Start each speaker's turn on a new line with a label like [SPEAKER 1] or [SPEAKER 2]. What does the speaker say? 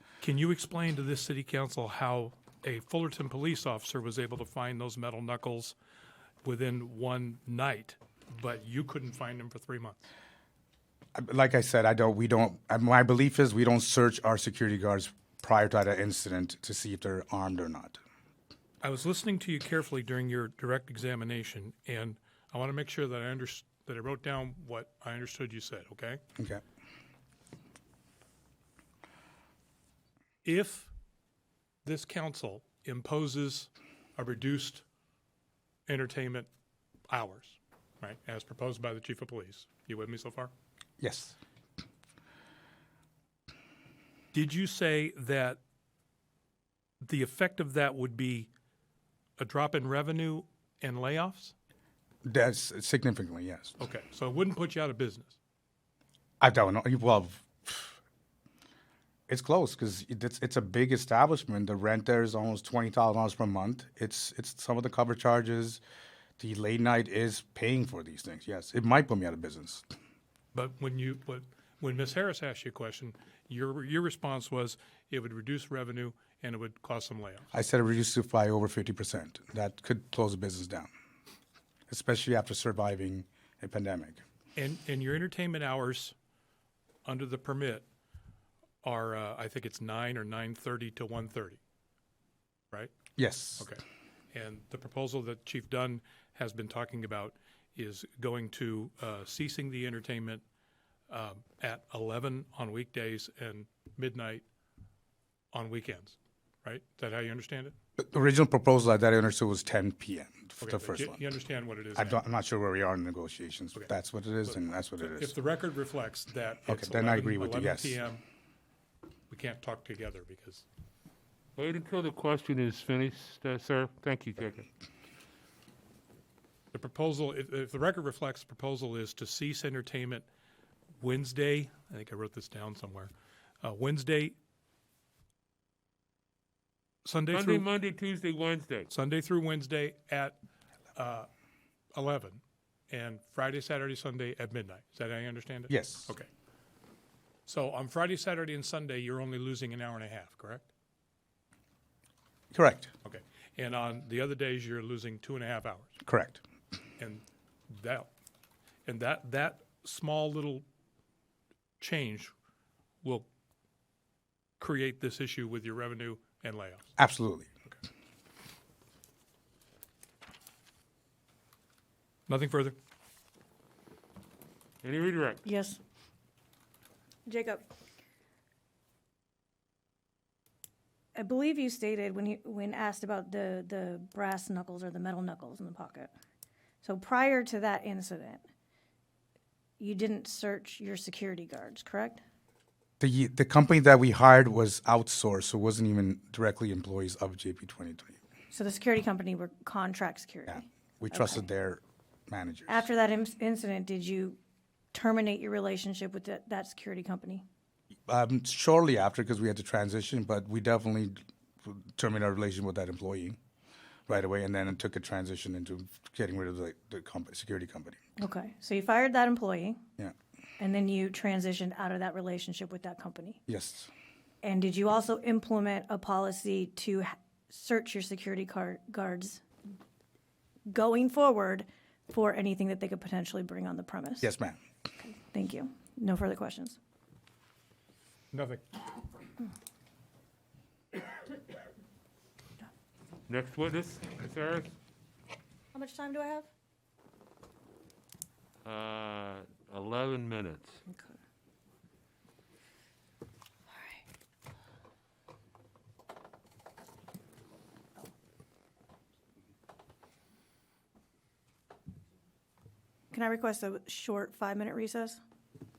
[SPEAKER 1] Can you explain to this city council how a Fullerton police officer was able to find those metal knuckles within one night, but you couldn't find them for three months?
[SPEAKER 2] I- Like I said, I don't. We don't. I- My belief is we don't search our security guards prior to that incident to see if they're armed or not.
[SPEAKER 1] I was listening to you carefully during your direct examination, and I want to make sure that I under, that I wrote down what I understood you said, okay?
[SPEAKER 2] Okay.
[SPEAKER 1] If this council imposes a reduced entertainment hours, right, as proposed by the chief of police, you with me so far?
[SPEAKER 2] Yes.
[SPEAKER 1] Did you say that the effect of that would be a drop in revenue and layoffs?
[SPEAKER 2] That's significantly yes.
[SPEAKER 1] Okay, so it wouldn't put you out of business.
[SPEAKER 2] I don't know. Well, it's close because it's it's a big establishment. The rent there is almost twenty thousand dollars per month. It's it's some of the cover charges. The late night is paying for these things. Yes, it might put me out of business.
[SPEAKER 1] But when you, but when Ms. Harris asked you a question, your, your response was it would reduce revenue and it would cause some layoffs.
[SPEAKER 2] I said it reduced it by over fifty percent. That could close the business down, especially after surviving a pandemic.
[SPEAKER 1] And, and your entertainment hours under the permit are, uh, I think it's nine or nine-thirty to one-thirty, right?
[SPEAKER 2] Yes.
[SPEAKER 1] Okay. And the proposal that Chief Dunn has been talking about is going to uh, ceasing the entertainment um, at 11 on weekdays and midnight on weekends, right? Is that how you understand it?
[SPEAKER 2] The original proposal that I understood was ten p.m. for the
[SPEAKER 1] Okay,
[SPEAKER 2] first
[SPEAKER 1] you-
[SPEAKER 2] one.
[SPEAKER 1] You understand what it is
[SPEAKER 2] I
[SPEAKER 1] now.
[SPEAKER 2] don't, I'm not sure where we are in negotiations. If that's what it is, and that's what it is.
[SPEAKER 1] If the record reflects that it's
[SPEAKER 2] then I
[SPEAKER 1] 11
[SPEAKER 2] agree with you,
[SPEAKER 1] 11
[SPEAKER 2] yes.
[SPEAKER 1] PM, we can't talk together because
[SPEAKER 3] Wait until the question is finished, uh, sir. Thank you, Jacob.
[SPEAKER 1] The proposal, if, if the record reflects, the proposal is to cease entertainment Wednesday, I think I wrote this down somewhere, uh, Wednesday, Sunday
[SPEAKER 3] Sunday,
[SPEAKER 1] through,
[SPEAKER 3] Monday, Tuesday, Wednesday.
[SPEAKER 1] Sunday through Wednesday at, uh, eleven, and Friday, Saturday, Sunday at midnight. Is that how you understand it?
[SPEAKER 2] Yes.
[SPEAKER 1] Okay. So on Friday, Saturday, and Sunday, you're only losing an hour and a half, correct?
[SPEAKER 2] Correct.
[SPEAKER 1] Okay. And on the other days, you're losing two and a half hours.
[SPEAKER 2] Correct.
[SPEAKER 1] and that and that that small little change will create this issue with your revenue and layoffs.
[SPEAKER 2] Absolutely.
[SPEAKER 1] Nothing further.
[SPEAKER 3] Any redirect?
[SPEAKER 4] Yes.
[SPEAKER 5] Jacob, I believe you stated when you, when asked about the, the brass knuckles or the metal knuckles in the pocket. So prior to that incident, you didn't search your security guards, correct?
[SPEAKER 2] The the company that we hired was outsourced, so it wasn't even directly employees of JP twenty three.
[SPEAKER 5] So the security company were contract security.
[SPEAKER 2] Yeah. We trusted their managers.
[SPEAKER 5] After that ins- incident, did you terminate your relationship with that, that security company?
[SPEAKER 2] Um, shortly after, because we had to transition, but we definitely terminated our relation with that employee right away, and then it took a transition into getting rid of the the company, security company.
[SPEAKER 5] Okay, so you fired that employee
[SPEAKER 2] Yeah.
[SPEAKER 5] and then you transitioned out of that relationship with that company?
[SPEAKER 2] Yes.
[SPEAKER 5] And did you also implement a policy to h- search your security car- guards going forward for anything that they could potentially bring on the premise?
[SPEAKER 2] Yes, ma'am.
[SPEAKER 5] Thank you. No further questions.
[SPEAKER 1] Nothing.
[SPEAKER 3] Next witness, Ms. Harris.
[SPEAKER 5] How much time do I have?
[SPEAKER 3] Uh, 11 minutes.
[SPEAKER 5] Can I request a short five-minute recess?